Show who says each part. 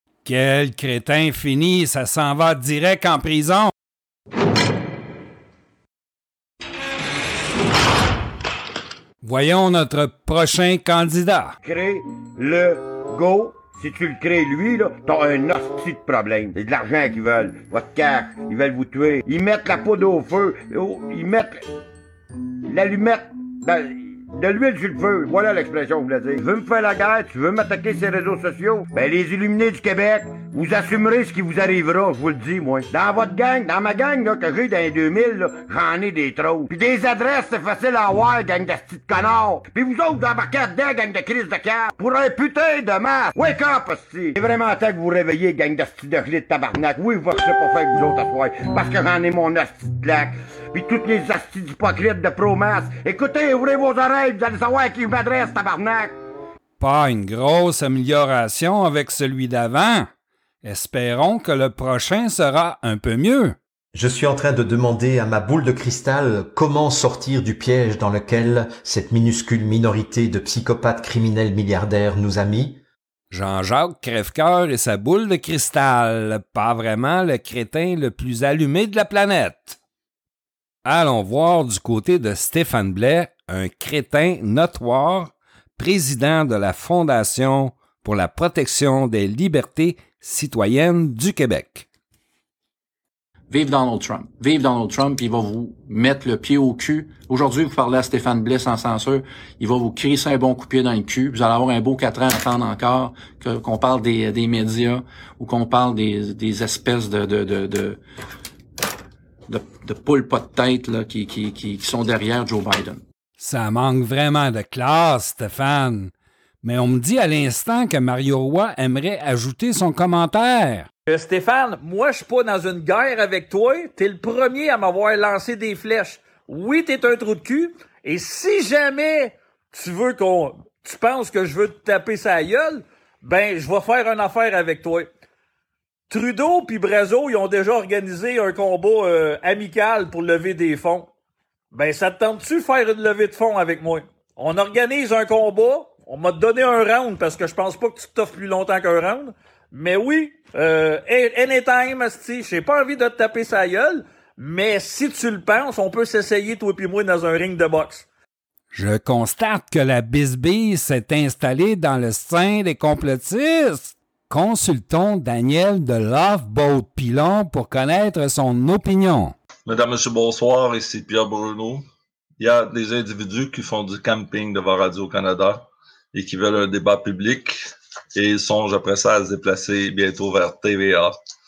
Speaker 1: Quel crétin fini, ça s'en va direct en prison. Voyons notre prochain candidat.
Speaker 2: crée le go. Si tu le crées lui, là, t'as un hostie de problème. C'est de l'argent qu'ils veulent. Votre cash. Ils veulent vous tuer. Ils mettent la poudre au feu. Ils mettent l'allumette dans- de l'huile sur le feu. Voilà l'expression que je voulais dire. Tu veux me faire la guerre? Tu veux m'attaquer ces réseaux sociaux? Ben, les illuminés du Québec, vous assumerez ce qui vous arrivera, je vous le dis, moi. Dans votre gang, dans ma gang, là, que j'ai dans les 2000, là, j'en ai des trous. Puis des adresses, c'est facile à avoir, gang de petits connards. Puis vous autres, embarquez dedans, gang de crise de cœur. Pour un putain de masse. Wake up, hostie. C'est vraiment temps que vous réveillez, gang de de de tabarnak. Oui, vous, sais pas faire avec vous autres à. Parce que j'en ai mon hostie de. Puis toutes les hosties d'hypocrites de pro-masse. Écoutez, ouvrez vos oreilles, vous allez savoir à qui je m'adresse, tabarnak.
Speaker 1: Pas une grosse amélioration avec celui d'avant. Espérons que le prochain sera un peu mieux.
Speaker 3: Je suis en train de demander à ma boule de cristal comment sortir du piège dans lequel cette minuscule minorité de psychopathes criminels milliardaires nous a mis.
Speaker 1: Jean-Jacques Crèvecoeur et sa boule de cristal, pas vraiment le crétin le plus allumé de la planète. Allons voir du côté de Stéphane Blais, un crétin notoire, président de la Fondation pour la protection des libertés citoyennes du Québec.
Speaker 4: Vive Donald Trump. Vive Donald Trump, il va vous mettre le pied au cul. Aujourd'hui, vous parlez à Stéphane Blais sans censure. Il va vous crisser un bon coup de pied dans le cul. Vous allez avoir un beau quatre ans à attendre encore qu'on parle des, médias ou qu'on parle des, espèces de, de, de, de de, poules pas de tête là, qui, qui, qui sont derrière Joe Biden.
Speaker 1: Ça manque vraiment de classe, Stéphane. Mais on me dit à l'instant que Mario Roy aimerait ajouter son commentaire.
Speaker 5: Euh, Stéphane, moi, je suis pas dans une guerre avec toi. T'es le premier à m'avoir lancé des flèches. Oui, t'es un trou de cul. Et si jamais tu veux qu'on, tu penses que je veux te taper sa gueule, ben, je vais faire une affaire avec toi. Trudeau puis Brazo, ils ont déjà organisé un combat euh, amical pour lever des fonds. Ben, ça te tente-tu faire une levée de fonds avec moi? On organise un combat. On m'a donné un round parce que je pense pas que tu t'offres plus longtemps qu'un round. Mais oui, euh, anytime, asti, j'ai pas envie de te taper sa gueule, mais si tu le penses, on peut s'essayer, toi et moi, dans un ring de boxe.
Speaker 1: Je constate que la bisbille s'est installée dans le sein des complotistes. Consultons Daniel de Loveboat Pilon pour connaître son opinion.
Speaker 6: Mesdames, Messieurs, bonsoir. Ici Pierre Bruno. Il y a des individus qui font du camping devant Radio-Canada et qui veulent un débat public et ils songent après ça à se déplacer bientôt vers TVA.